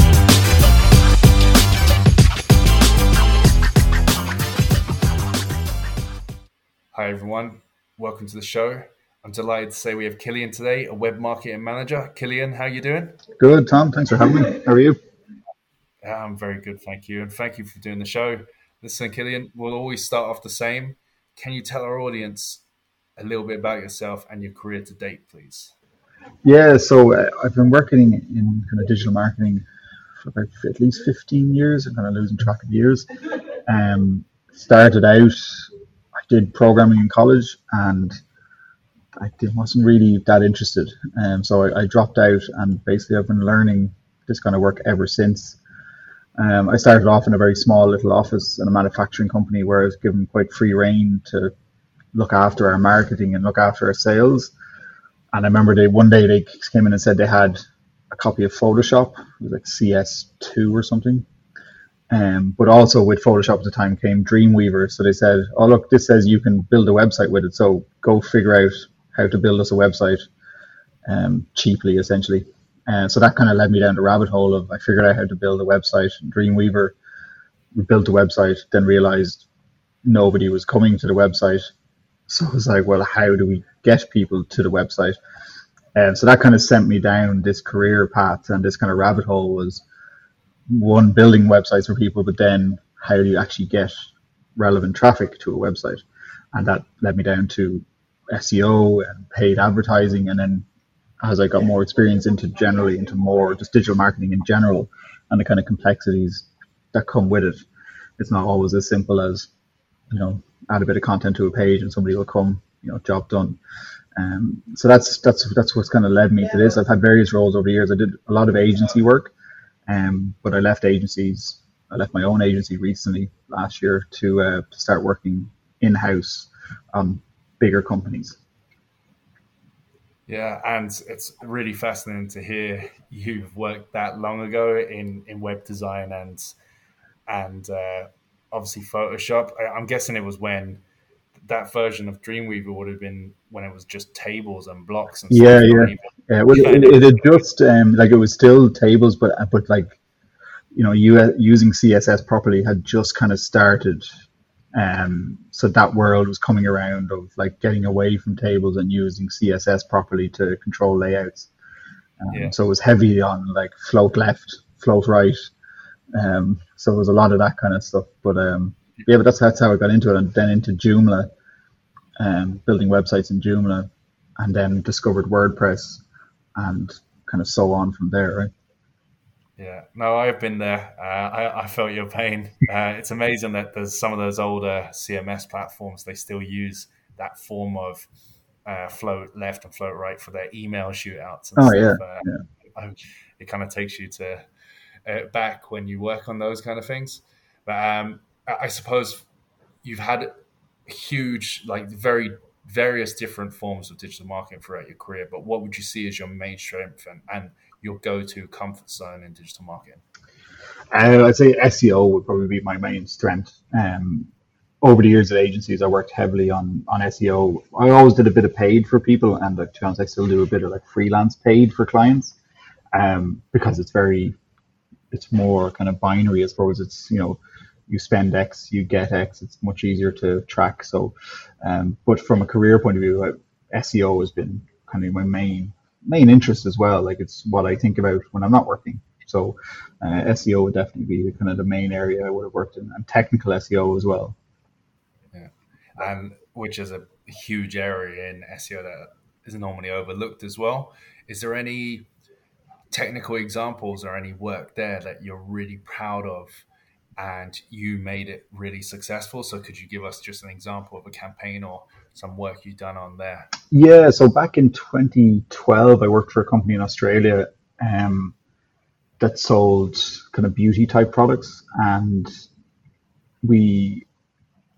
Hi everyone, welcome to the show. I'm delighted to say we have Cillian today, a web marketing manager. Cillian, how are you doing? Good, Tom. Thanks for having me. How are you? I'm very good, thank you, and thank you for doing the show. Listen, Cillian, we'll always start off the same. Can you tell our audience a little bit about yourself and your career to date, please? Yeah, so uh, I've been working in kind of digital marketing for about at least 15 years. I'm kind of losing track of years. Um, started out, I did programming in college and I wasn't really that interested. Um, so I, I dropped out and basically I've been learning this kind of work ever since. Um, I started off in a very small little office in a manufacturing company where I was given quite free reign to look after our marketing and look after our sales. And I remember they one day they came in and said they had a copy of Photoshop, it was like CS2 or something. Um, but also with Photoshop at the time came Dreamweaver. So they said, "Oh look, this says you can build a website with it. So go figure out how to build us a website um, cheaply, essentially." And so that kind of led me down the rabbit hole of I figured out how to build a website. Dreamweaver, we built a website, then realized nobody was coming to the website. So I was like, well, how do we get people to the website? And so that kind of sent me down this career path and this kind of rabbit hole was one building websites for people, but then how do you actually get relevant traffic to a website? And that led me down to SEO and paid advertising and then as I got more experience into generally into more just digital marketing in general and the kind of complexities that come with it. It's not always as simple as, you know, add a bit of content to a page and somebody will come, you know, job done. Um, so that's that's that's what's kind of led me to this. I've had various roles over the years. I did a lot of agency work, um, but I left agencies. I left my own agency recently last year to uh, to start working in house on bigger companies. Yeah, and it's really fascinating to hear you've worked that long ago in, in web design and and uh, obviously Photoshop. I, am guessing it was when that version of Dreamweaver would have been when it was just tables and blocks and yeah, yeah, yeah. Well, it, it, it just um, like it was still tables, but but like you know, you using CSS properly had just kind of started um, so that world was coming around of like getting away from tables and using CSS properly to control layouts. Um, yeah. So it was heavy on like float left, float right. Um, so there was a lot of that kind of stuff. But um, yeah, but that's that's how I got into it, and then into Joomla, um, building websites in Joomla, and then discovered WordPress, and kind of so on from there, right? Yeah, no, I've been there. Uh, I, I, felt your pain. Uh, it's amazing that there's some of those older CMS platforms they still use that form of uh, float left and float right for their email shootouts. And oh stuff. yeah, uh, yeah. It kind of takes you to uh, back when you work on those kind of things. But um, I suppose you've had huge, like very various different forms of digital marketing throughout your career. But what would you see as your main strength and, and your go-to comfort zone in digital marketing? Uh, I'd say SEO would probably be my main strength. Um, over the years at agencies, I worked heavily on on SEO. I always did a bit of paid for people, and like, to be honest, I still do a bit of like freelance paid for clients, um, because it's very, it's more kind of binary. I suppose it's you know, you spend X, you get X. It's much easier to track. So, um, but from a career point of view, SEO has been kind of my main main interest as well. Like it's what I think about when I'm not working. So uh, SEO would definitely be the, kind of the main area I would have worked in, and technical SEO as well. Yeah, and which is a huge area in SEO that is normally overlooked as well. Is there any technical examples or any work there that you're really proud of? And you made it really successful. So, could you give us just an example of a campaign or some work you've done on there. Yeah, so back in 2012, I worked for a company in Australia um, that sold kind of beauty type products, and we.